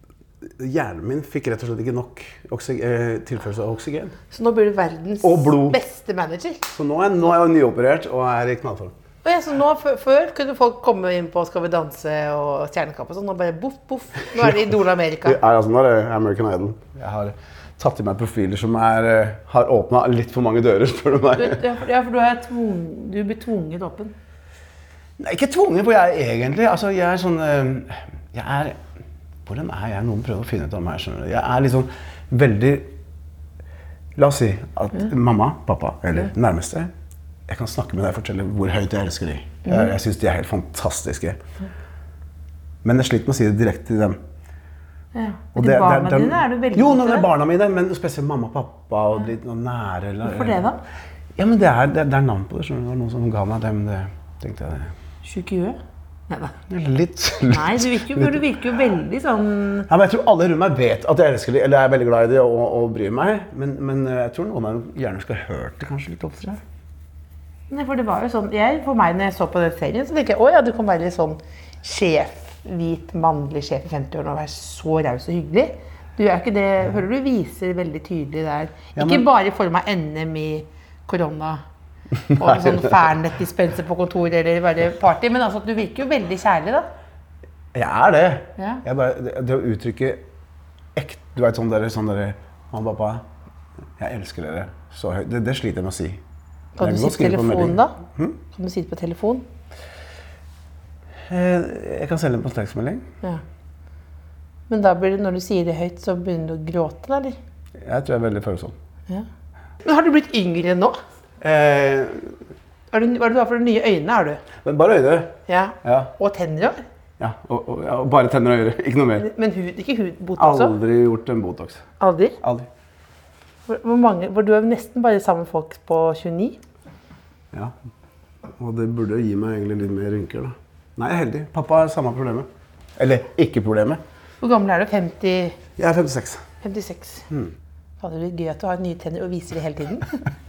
hjernen min fikk rett og slett ikke nok oksyg- eh, tilførsel av oksygen. Så nå blir du verdens Og blod. beste manager. Så nå er, nå er jeg nyoperert og er i knallform. Og ja, så nå, før, før kunne folk komme inn på Skal vi danse og Stjernekamp og sånn. Nå bare boff, boff. Nå er det Idol Amerika. Jeg er altså, nå er det American Idol. Jeg har tatt i meg profiler som er, eh, har åpna litt for mange dører, spør du Du, meg. ja, for- ja, for du, er tvung, du blir tvunget åpen. Nei, ikke tvunget, for jeg er egentlig altså, Jeg er sånn eh, Jeg er Hvordan er jeg? Noen prøver å finne ut av meg. skjønner du. Jeg er liksom veldig La oss si at mamma, pappa eller nærmeste Jeg kan snakke med deg og fortelle hvor høyt jeg elsker dem. Mhm. Jeg, jeg syns de er helt fantastiske. Men jeg sliter med å si det direkte til dem. Ja. Og Men til barna dine er du veldig Jo, god nå, til det er det. barna mine, men spesielt mamma og pappa og litt noe nære. Eller, Hvorfor det da? Ja, men det er, det, er- det er navn på det. skjønner du. Det var noen som ga meg det, men det tenkte jeg Sjuk i huet? Nei da. det er litt, litt. Nei, du virker, jo, du virker jo veldig sånn Ja, men jeg tror alle rundt meg vet at jeg elsker dem, eller er veldig glad i dem og, og bryr meg. Men, men eh, jeg tror noen av dem gjerne skulle ha hørt det kanskje litt oftere. Nei, for det var jo sånn jeg, For meg når jeg så på den serien, så tenkte jeg å ja, du kan være litt sånn sjef. Hvit mannlig sjef i 50-årene og være så raus og hyggelig. Du er ikke det, hører du viser veldig tydelig der. Ja, Ikke men- bare i form av NM i korona og en sånn Fernet-dispenser på kontoret eller bare party, men altså at du virker jo veldig kjærlig, da. Jeg er det. Ja. Jeg bare, det, det å uttrykke ekte Du vet sånn der, sånn der Mamma og pappa, jeg elsker dere så høyt. Det, det sliter jeg med å si. Jeg Kan du kan si godt på skrive på telefon, melding. Hm? da? Kan du si det på telefon? Eh, Jeg kan selge en posttekstmelding. Ja. Men da blir det, når du sier det høyt, så begynner du å gråte, da, eller? Jeg tror jeg er veldig følsom. Men har du blitt yngre nå? Eh, Er du, hva er det du har for nye øyne, er du? men bare øyne. Ja. Ja. Og tenner òg? ja og, og, ja, og bare tenner og ører. Ikke noe mer. Men hud, ikke hud, botox òg? Aldri gjort en Botox. Aldri? Aldri. Hvor, hvor mange, hvor du er nesten bare sammen med folk på 29? Ja. Og det burde jo gi meg egentlig litt mer rynker, da. Nei, jeg er heldig. Pappa har samme problemet. Eller ikke problemet. Hvor gammel er du? 50? Jeg er 56. 56. Hmm. Fader, det blir gøy at du har nye tenner og viser det hele tiden.